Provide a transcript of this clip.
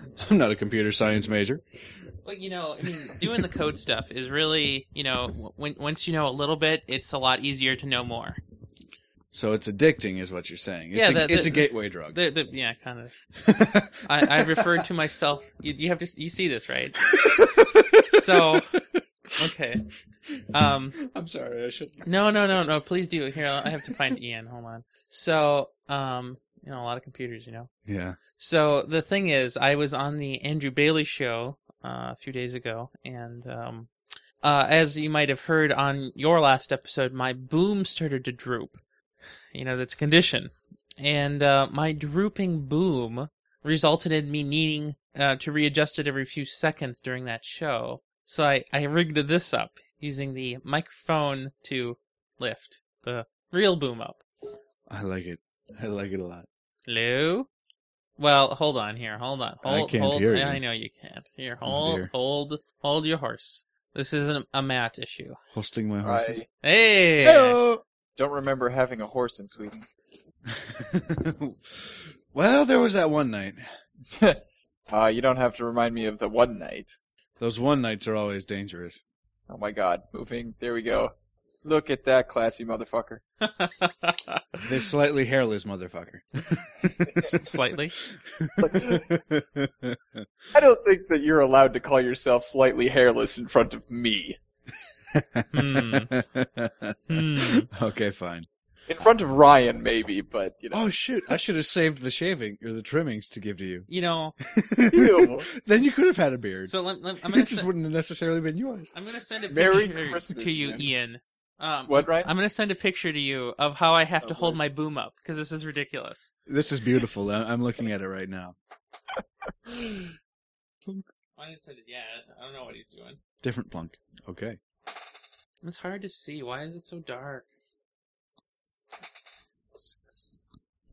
I'm not a computer science major. Well, you know, I mean, doing the code stuff is really, you know, w- when, once you know a little bit, it's a lot easier to know more. So it's addicting, is what you're saying. It's, Yeah, a, the- it's the- a gateway drug. The, the, yeah, kind of. I, I referred to myself. You, you have to. You see this, right? so, okay. Um, I'm sorry, I should. no, no, no, no. Please do. Here, I have to find Ian. Hold on. So, um, you know, a lot of computers, you know. Yeah. So the thing is, I was on the Andrew Bailey show uh, a few days ago, and um, uh, as you might have heard on your last episode, my boom started to droop. You know, that's a condition, and uh, my drooping boom resulted in me needing uh, to readjust it every few seconds during that show. So I, I rigged this up using the microphone to lift the real boom up. I like it. I like it a lot. Hello? Well, hold on here. Hold on. I Hold, can't hold. hear yeah, you. I know you can't. Here, Oh, hold, dear. hold, hold your horse. This isn't a Matt issue. Hosting my horses. I Hey, Hello. don't remember having a horse in Sweden. well, there was that one night. Uh, you don't have to remind me of the one night. Those one nights are always dangerous. Oh my god, moving. There we go. Look at that classy motherfucker. This slightly hairless motherfucker. slightly. I don't think that you're allowed to call yourself slightly hairless in front of me. Hmm. Hmm. Okay, fine. In front of Ryan, maybe, but you know. Oh shoot! I should have saved the shaving or the trimmings to give to you. You know. Ew. then you could have had a beard. So let, let- I'm gonna. it just send, wouldn't have necessarily been yours. I'm gonna send a Merry picture Christmas, to you, man. Ian. Um, What, Ryan? I'm gonna send a picture to you of how I have to Oh, hold boy. my boom up because this is ridiculous. This is beautiful. I- I'm looking at it right now. I didn't send it yet. I don't know what he's doing. Different plunk. Okay. It's hard to see. Why is it so dark?